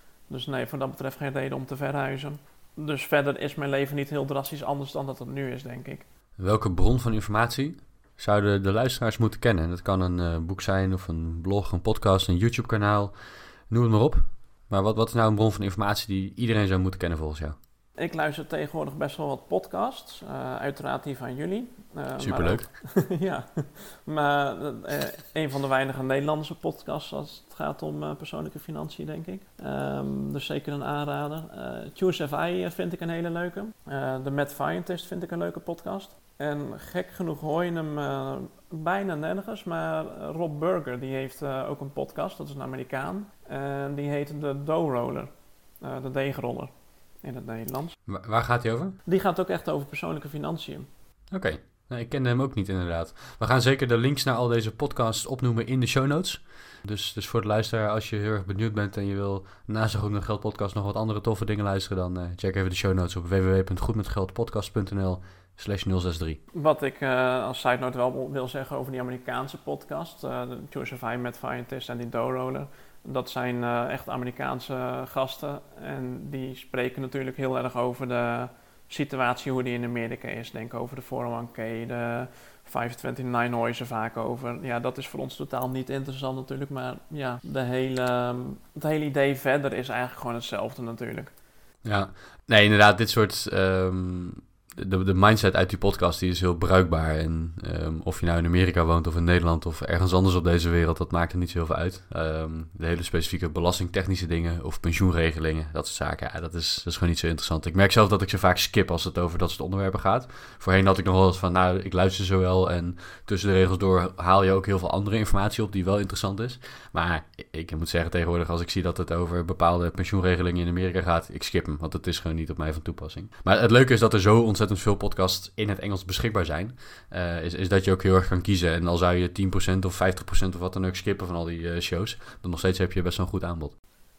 Dus nee, voor dat betreft geen reden om te verhuizen. Dus verder is mijn leven niet heel drastisch anders dan dat het nu is, denk ik. Welke bron van informatie zouden de luisteraars moeten kennen? Dat kan een boek zijn of een blog, een podcast, een YouTube-kanaal. Noem het maar op. Maar wat, wat is nou een bron van informatie die iedereen zou moeten kennen volgens jou? Ik luister tegenwoordig best wel wat podcasts. Uh, uiteraard die van jullie. Uh, Superleuk. Maar ja, maar een van de weinige Nederlandse podcasts als het gaat om persoonlijke financiën, denk ik. Um, dus zeker een aanrader. Choose FI vind ik een hele leuke. de Mad Scientist vind ik een leuke podcast. En gek genoeg hoor je hem bijna nergens, maar Rob Burger die heeft ook een podcast, dat is een Amerikaan. En die heet de Dough Roller, de deegroller in het Nederlands. waar gaat hij over? Die gaat ook echt over persoonlijke financiën. Oké, okay. ik kende hem ook niet inderdaad. We gaan zeker de links naar al deze podcasts opnoemen in de show notes. Dus, dus voor de luisteraar, als je heel erg benieuwd bent en je wil naast de Goed met Geld podcast nog wat andere toffe dingen luisteren, dan check even de show notes op www.goedmetgeldpodcast.nl slash 063. Wat ik uh, als side note wel wil zeggen over die Amerikaanse podcast, uh, Joseph I met Scientist en die Dough Roller. Dat zijn uh, echt Amerikaanse gasten en die spreken natuurlijk heel erg over de situatie hoe die in Amerika is. Denk over de 401k, de 529 hoor je ze vaak over. Ja, dat is voor ons totaal niet interessant natuurlijk, maar ja, de hele, het hele idee verder is eigenlijk gewoon hetzelfde natuurlijk. Ja, nee, inderdaad, dit soort um, de, de mindset uit die podcast die is heel bruikbaar. En um, of je nou in Amerika woont of in Nederland of ergens anders op deze wereld, dat maakt er niet zoveel uit. Um, de hele specifieke belastingtechnische dingen of pensioenregelingen, dat soort zaken, ja, dat, is, dat is gewoon niet zo interessant. Ik merk zelf dat ik ze vaak skip als het over dat soort onderwerpen gaat. Voorheen had ik nog wel eens van, nou, ik luister zo wel en tussen de regels door haal je ook heel veel andere informatie op die wel interessant is. Maar ik moet zeggen tegenwoordig, als ik zie dat het over bepaalde pensioenregelingen in Amerika gaat, ik skip hem, want het is gewoon niet op mij van toepassing. Maar het leuke is dat er zo ontzettend ontzettend veel podcasts in het Engels beschikbaar zijn, uh, is, is dat je ook heel erg kan kiezen. En al zou je 10% of 50% of wat dan ook skippen van al die uh, shows, dan nog steeds heb je best wel een goed aanbod.